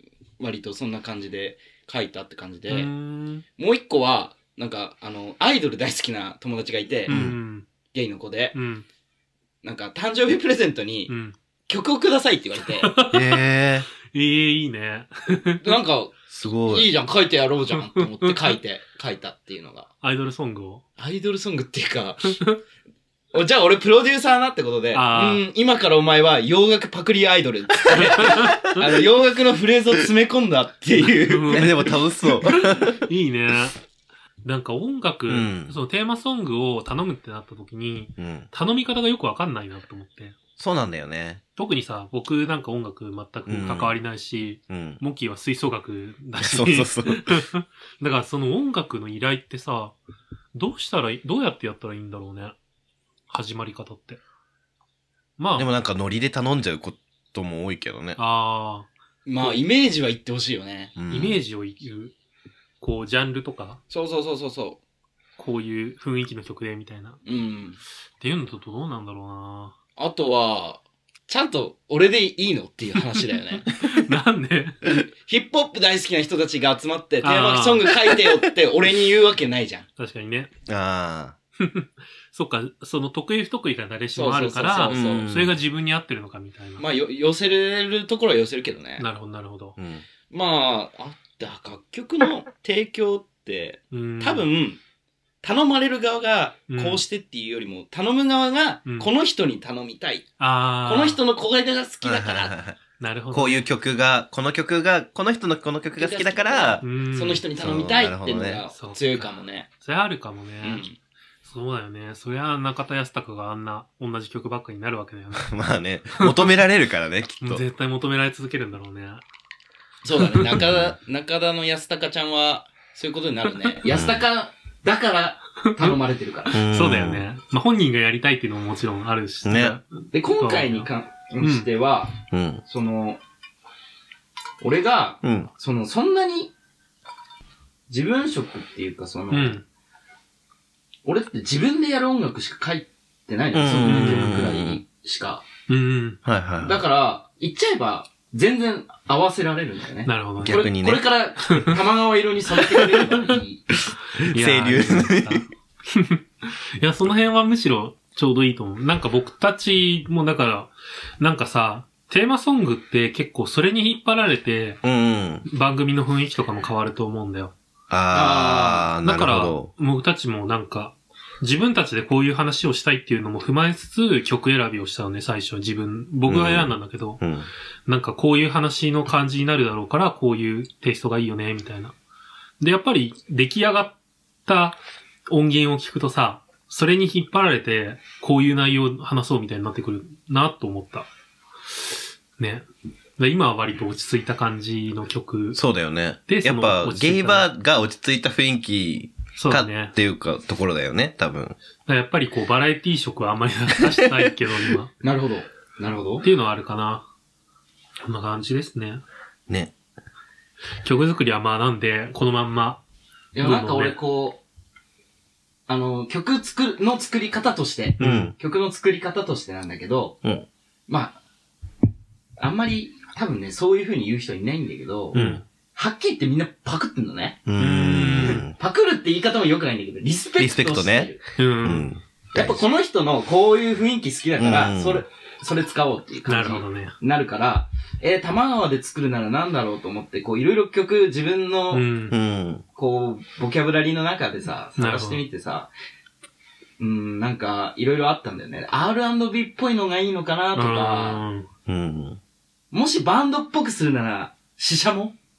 割とそんな感じで書いたって感じで、うーん。もう一個は、なんか、あの、アイドル大好きな友達がいて、うん。ゲイの子で、うん。なんか、誕生日プレゼントにうん。曲をくださいって言われうん。ええー、えいいね。 て、なんか、すごいい。いじゃん、書いてやろうじゃん、と思って書いて、書いたっていうのが。アイドルソング を。アイドルソングっていうか、 おじゃあ俺プロデューサーなってことで、うあーん、今からお前は洋楽パクリアイド ルっつってあの洋楽のフレーズを詰め込んだっていう。 え、でも楽しそう。いいね。なんか音楽、うんそのテーマソングを頼むってなった時に、うん。頼み方がよくわかんないなと思って。そうなんだよね。特にさ、僕なんか音楽全く関わりないし、 うん。モッキーは吹奏楽だし。そうそうそう。 だからその音楽の依頼ってさ、どうしたらいい、どうやってやったらいいんだろうね。始まり方って。まあ、でもなんかノリで頼んじゃうことも多いけどね。ああ、まあイメージは言ってほしいよね。イメイメージ。ジを言う、こう、ジャンルとか、そうそうそうそうそこういう雰囲気の曲でみたいな。っう。うん。ていうのとどうなんだろうなあとは、ちゃんと俺でいいのっていう話だ よね。なんでヒップホップ大好きな人たちが集まってテーあーマソング書いてよって俺に言うわけないじゃん。確かにね。あそっか、その得意不得意が誰しもあるから、そ そうあ。そうそううんれが、自分に合ってるのかみたいな。まあよ寄せれるところは寄せるけどね。なるほど、なるほど。うん。まあ、あだ楽曲の提供って、うん。多分、頼まれる側がうんこうしてっていうよりも、頼む側がうんこの人に頼みたい。ああ。この人の声が好きだから、なるほど。 こういう曲が、この曲が、この人のこの曲が好きだから、うんその人に頼みたいっていうのなるがほどね強いかもね。それあるかもね。うんそうだよね。そりゃ中田康隆があんな同じ曲ばっかになるわけだ よね。まあね、求められるからね、きっと。絶対求められ続けるんだろうね。そうだね。中 田、中田の安高ちゃんは、そういうことになるね。安高だから頼まれてるから。んそうだよ。ね。まあ、本人がやりたいっていうのももちろんあるしね。で、今回に関しては、うん。その、俺が、うん。その、そんなに、自分職っていうか、その、うん。俺って自分でやる音楽しか書いてないのうんよ。その曲くらいにしか。うん。はいはいだはから、言っちゃえば、全然合わせられるんだよね。なるほどね。逆にねこれこれから、玉川色に染めてくれればいい。 いやー清流よかったいや、その辺はむしろちょうどいいと思う。なんか僕たちもだから、なんかさ、テーマソングって結構それに引っ張られて、い。うんうん。番組の雰囲気とかも変わると思うんだよ。あー、だなるかほらど。、僕たちもなんか、自分たちでこういう話をしたいっていうのも踏まえつつ、曲選びをしたのね、最初。自分、僕が選んだんだけど、うん。なんかこういう話の感じになるだろうから、こういうテイストがいいよね、みたいな。で、やっぱり出来上がった音源を聞くとさ、それに引っ張られて、こういう内容を話そうみたいになってくるなと思った。ね。で今は割と落ち着いた感じの曲。そうだよね。でやっそぱの、落ち着いたゲイバーが落ち着いた雰囲気そうかだねっ。ていうか、ところだよね、多分。だからやっぱりこう、バラエティ色はあんまり出したないけど、 今。なるほど。なるほどっ。ていうのはあるかな。こんな感じですね。ね。曲作りはまあなんで、このまんま。いや、どうもねなんか俺こう、あの、曲作る、の作り方として、うん。曲の作り方としてなんだけど、うんまあ、あんまり、多分ね、そういう風に言う人いないんだけど、うん。はっきり言ってみんなパクってんのね。うーん。パクるって言い方も良くないんだけど、リスペクトリスペクトねしてるう。うんん。やっぱこの人のこういう雰囲気好きだから、うんそれ、それ使おうっていうな感るじほにどね。なるから、えー、玉川で作るならなんだろうと思って、こう、いろいろ曲、自分の、うんう。ん。こう、ボキャブラリーの中でさ、なるほど探してみてさ、うん、なんか、いろいろあったんだよね。R&B っぽいのがいいのかなとか、うんうん。もしバンドっぽくするなら、シシャモ